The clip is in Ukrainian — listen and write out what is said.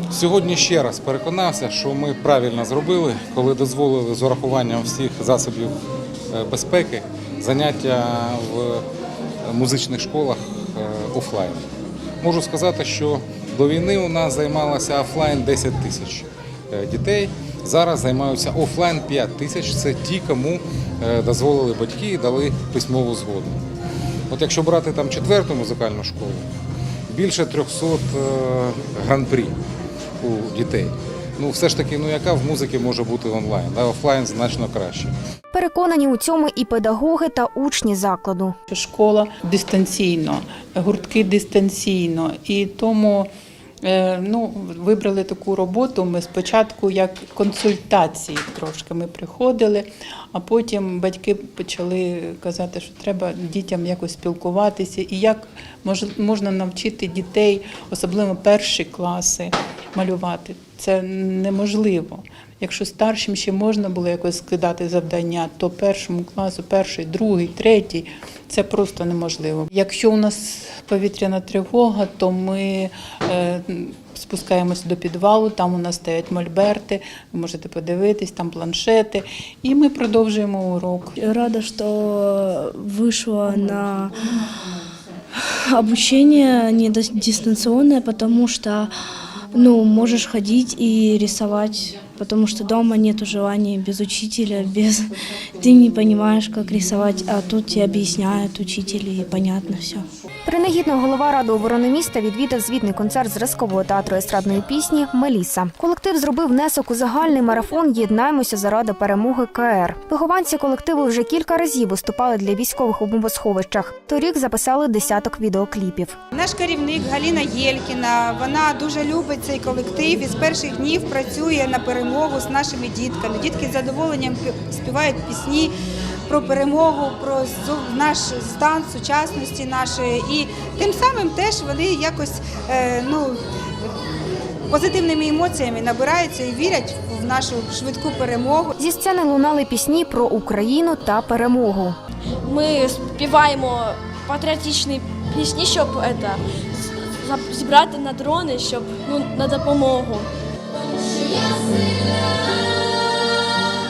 Сьогодні ще раз переконався, що ми правильно зробили, коли дозволили з урахуванням всіх засобів е, безпеки заняття в музичних школах е, офлайн. Можу сказати, що до війни у нас займалося офлайн 10 тисяч е, дітей. Зараз займаються офлайн 5 тисяч. Це ті, кому е, дозволили батьки і дали письмову згоду. От якщо брати там четверту музикальну школу, більше 300 е, гран-прі у дітей. Ну, все ж таки, ну яка в музиці може бути онлайн? Да, офлайн значно краще. Переконані у цьому і педагоги та учні закладу. Школа дистанційно, гуртки дистанційно. І тому е, ну, вибрали таку роботу. Ми спочатку як консультації трошки ми приходили, а потім батьки почали казати, що треба дітям якось спілкуватися і як мож, можна навчити дітей, особливо перші класи, малювати. Це неможливо. Якщо старшим ще можна було якось скидати завдання, то першому класу, перший, другий, третій це просто неможливо. Якщо у нас повітряна тривога, то ми е, спускаємося до підвалу, там у нас стоять мольберти, ви можете подивитись, там планшети, і ми продовжуємо урок. Рада, что вышла на обучение не дис- дистанционное, потому что ну, можешь ходить и рисовать, потому что дома нету желания без учителя, без ты не понимаешь, как рисовать, а тут тебе объясняют учитель и понятно все. Принагідно голова ради оборони міста відвідав звітний концерт зразкового театру естрадної пісні Меліса. Колектив зробив внесок у загальний марафон Єднаймося заради перемоги КР. Вихованці колективу вже кілька разів виступали для військових у бомбосховищах. Торік записали десяток відеокліпів. Наш керівник Галіна Єлькіна, вона дуже любить цей колектив і з перших днів працює на перемогу з нашими дітками. Дітки з задоволенням співають пісні про перемогу, про наш стан сучасності нашої. І тим самим теж вони якось е, ну, позитивними емоціями набираються і вірять в нашу швидку перемогу. Зі сцени лунали пісні про Україну та перемогу. Ми співаємо патріотичні пісні, щоб з- зібрати на дрони, щоб ну, на допомогу.